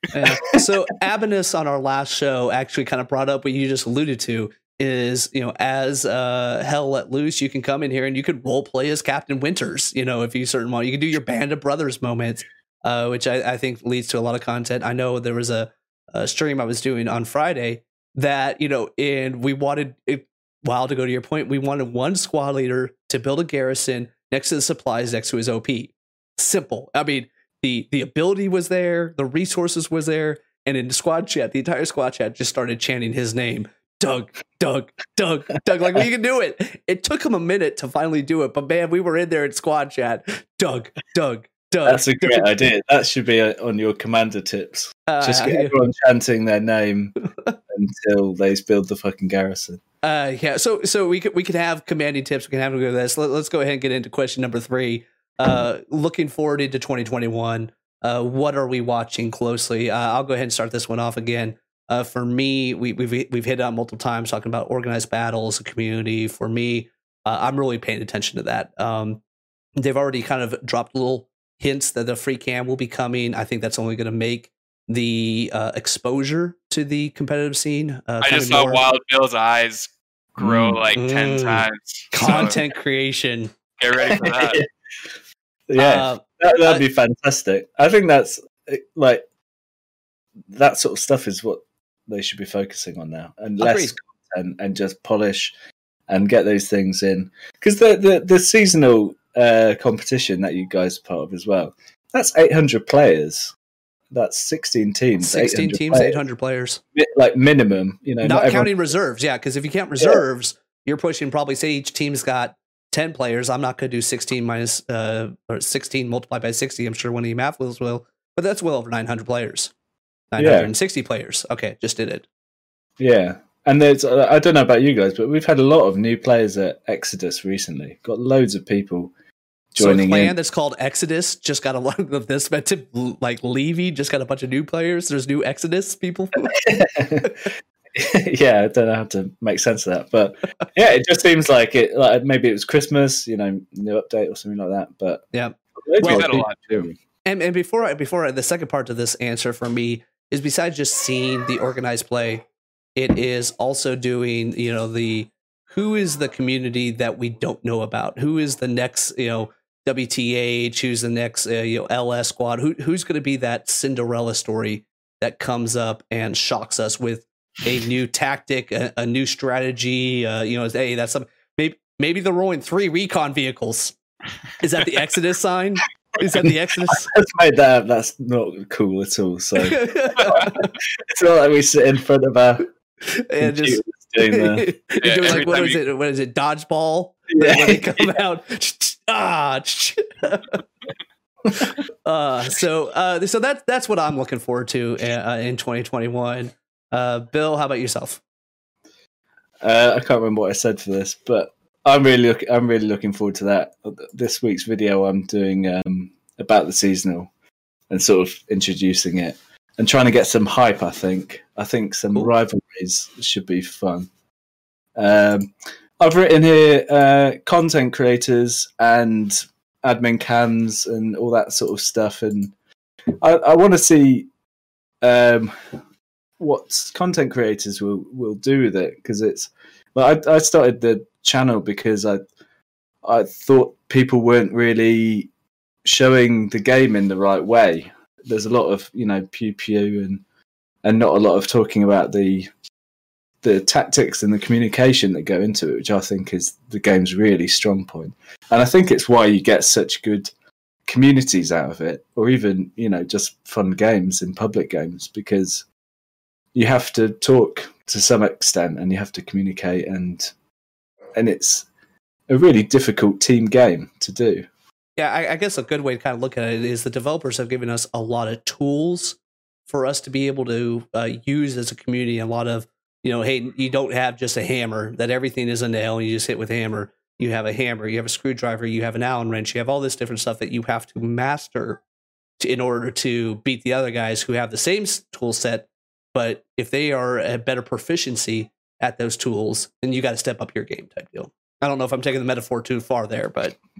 Yeah. So Abinus on our last show actually kind of brought up what you just alluded to is you know as uh hell let loose you can come in here and you could role play as captain winters you know if you certain want you can do your band of brothers moment uh which I, I think leads to a lot of content i know there was a, a stream i was doing on friday that you know and we wanted it while to go to your point we wanted one squad leader to build a garrison next to the supplies next to his op simple. I mean, the the ability was there, the resources was there, and in the squad chat, the entire squad chat just started chanting his name. Doug, Doug, Doug, Doug. Like we can do it. It took him a minute to finally do it, but man, we were in there in squad chat. Doug, Doug, Doug. That's a great idea. That should be uh on your commander tips. Uh, Just get everyone chanting their name until they build the fucking garrison. Uh, yeah. So so we could we could have commanding tips. We can have a go this. Let, us go ahead and get into question number three. Uh, looking forward into 2021. Uh, what are we watching closely? Uh, I'll go ahead and start this one off again. Uh, for me, we, we've we've hit it on multiple times talking about organized battles, a community. For me, uh, I'm really paying attention to that. Um, they've already kind of dropped little hints that the free cam will be coming. I think that's only going to make the uh, exposure to the competitive scene. Uh, I just saw more. Wild Bill's eyes grow like mm. 10 times. Content so creation. Get ready for that. yeah, uh, that, would be fantastic. I think that's like that sort of stuff is what they should be focusing on now, and less agreed. content and just polish and get those things in because the, the the seasonal uh, competition that you guys are part of as well. That's 800 players. That's 16 teams. 16 teams, players. 800 players. Like minimum, you know. Not, not counting everyone... reserves, yeah. Because if you count reserves, yeah. you're pushing probably say each team's got 10 players. I'm not going to do 16 minus uh, or 16 multiplied by 60. I'm sure one of you math wills will, but that's well over 900 players. 960 yeah. players. Okay, just did it. Yeah. And there's, uh, I don't know about you guys, but we've had a lot of new players at Exodus recently. Got loads of people joining so a clan in. that's called Exodus just got a lot of this. But to, like Levy just got a bunch of new players. There's new Exodus people. yeah, I don't know how to make sense of that, but yeah, it just seems like it. Like maybe it was Christmas, you know, new update or something like that. But yeah, we had a lot too. And and before I before I, the second part of this answer for me is besides just seeing the organized play, it is also doing you know the who is the community that we don't know about, who is the next you know WTH, who's the next uh, you know LS squad, who who's going to be that Cinderella story that comes up and shocks us with a new tactic, a, a new strategy. Uh, you know, hey, that's some maybe maybe they're rolling three recon vehicles. Is that the Exodus sign? Is that the Exodus? That's made that. That's not cool at all. So it's not like we sit in front of our and just doing, the, yeah, doing like what is you... it? What is it? Dodgeball. Yeah. When they come out, ah. uh, so uh, so that's that's what I'm looking forward to uh, in 2021. Uh, Bill, how about yourself? Uh, I can't remember what I said for this, but I'm really look, I'm really looking forward to that. This week's video I'm doing um, about the seasonal and sort of introducing it and trying to get some hype. I think I think some Ooh. Should be fun. Um, I've written here uh, content creators and admin cams and all that sort of stuff, and I, I want to see um, what content creators will will do with it because it's well, I, I started the channel because I I thought people weren't really showing the game in the right way. There's a lot of you know pew pew and and not a lot of talking about the the tactics and the communication that go into it, which I think is the game's really strong point. And I think it's why you get such good communities out of it, or even you know just fun games in public games because you have to talk to some extent and you have to communicate and and it's a really difficult team game to do. Yeah, I, I, guess a good way to kind of look at it is the developers have given us a lot of tools for us to be able to uh, use as a community. A lot of you know, hey, you don't have just a hammer that everything is a nail and you just hit with hammer. You have a hammer, you have a screwdriver, you have an Allen wrench, you have all this different stuff that you have to master to, in order to beat the other guys who have the same tool set. But if they are a better proficiency at those tools, then you got to step up your game type deal. I don't know if I'm taking the metaphor too far there, but